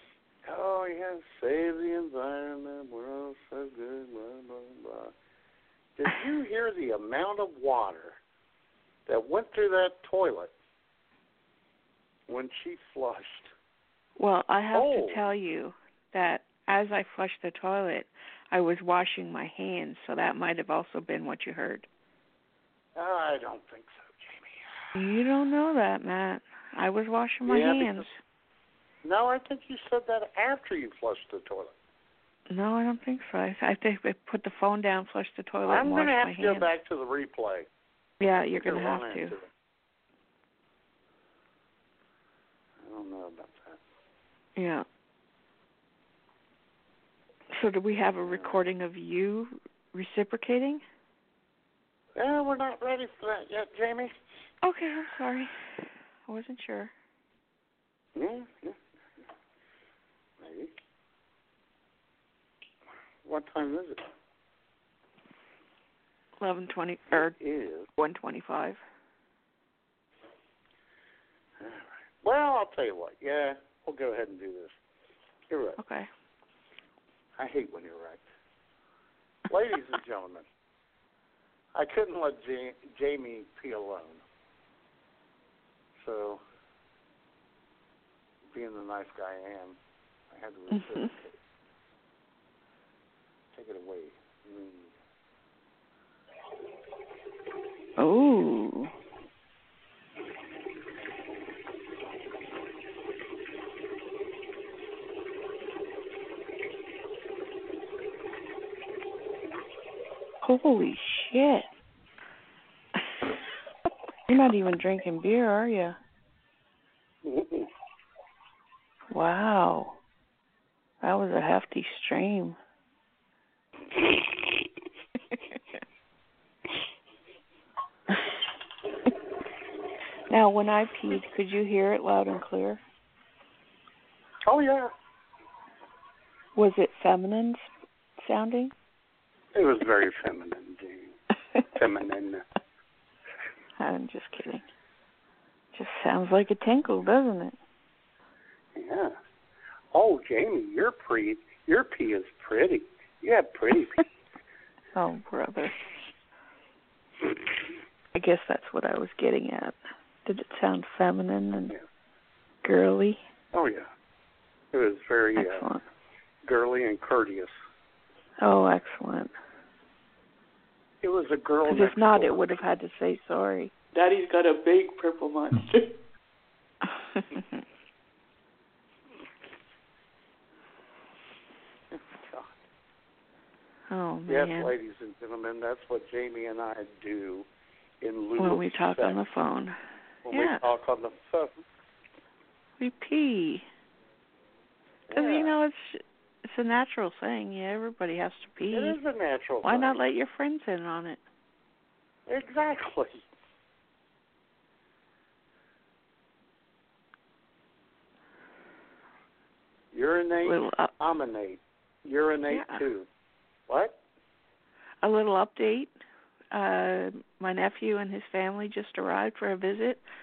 Oh yes, save the environment. We're all so good. Blah blah blah. Did you hear the amount of water that went through that toilet when she flushed? Well, I have Oh. to tell you that as I flushed the toilet, I was washing my hands, so that might have also been what you heard. Oh, I don't think so. You don't know that, Matt. I was washing my Yeah, hands. No, I think you said that after you flushed the toilet. No, I don't think so. I, I think I put the phone down, flushed the toilet, I'm and going washed to my have to hands. go back to the replay. Yeah, You're you're gonna have lying to. it. I don't know about that. Yeah. So do we have a recording of you reciprocating? Yeah, we're not ready for that yet, Jamie. Okay, I'm sorry. I wasn't sure. Yeah, yeah. Maybe. What time is it? Eleven twenty or is one twenty-five. All right. Well, I'll tell you what. Yeah, we'll go ahead and do this. You're right. Okay. I hate when you're right. Ladies and gentlemen, I couldn't let ja- Jamie pee alone. So, being the nice guy I am, I had to Mhm. reciprocate. Take it away. Mm. Oh. Holy shit. You're not even drinking beer, are you? Mm-hmm. Wow. That was a hefty stream. now, when I peed, could you hear it loud and clear? Oh yeah, Was it feminine sounding? it was very feminine, Jamie. feminine. I'm just kidding. Just sounds like a tinkle, doesn't it? Yeah. Oh, Jamie, your pre your pee is pretty. You have pretty pee. Oh, brother. I guess that's what I was getting at. Did it sound feminine and girly? Oh yeah. It was very uh, Excellent. girly and courteous. Oh, excellent. It was a girl. 'Cause next if not, door. it would have had to say sorry. Daddy's got a big purple Mm-hmm. monster. oh Yes, man. ladies and gentlemen, that's what Jamie and I do in lieu when of we talk sex. on the phone, When yeah. we talk on the phone. we pee. Because you know it's it's a natural thing. Yeah, everybody has to pee. It is a natural. Why thing. not let your friends in on it? Exactly. Urinate, Little uh, up- ominate, urinate Yeah. too. What? a little update. Uh, my nephew and his family just arrived for a visit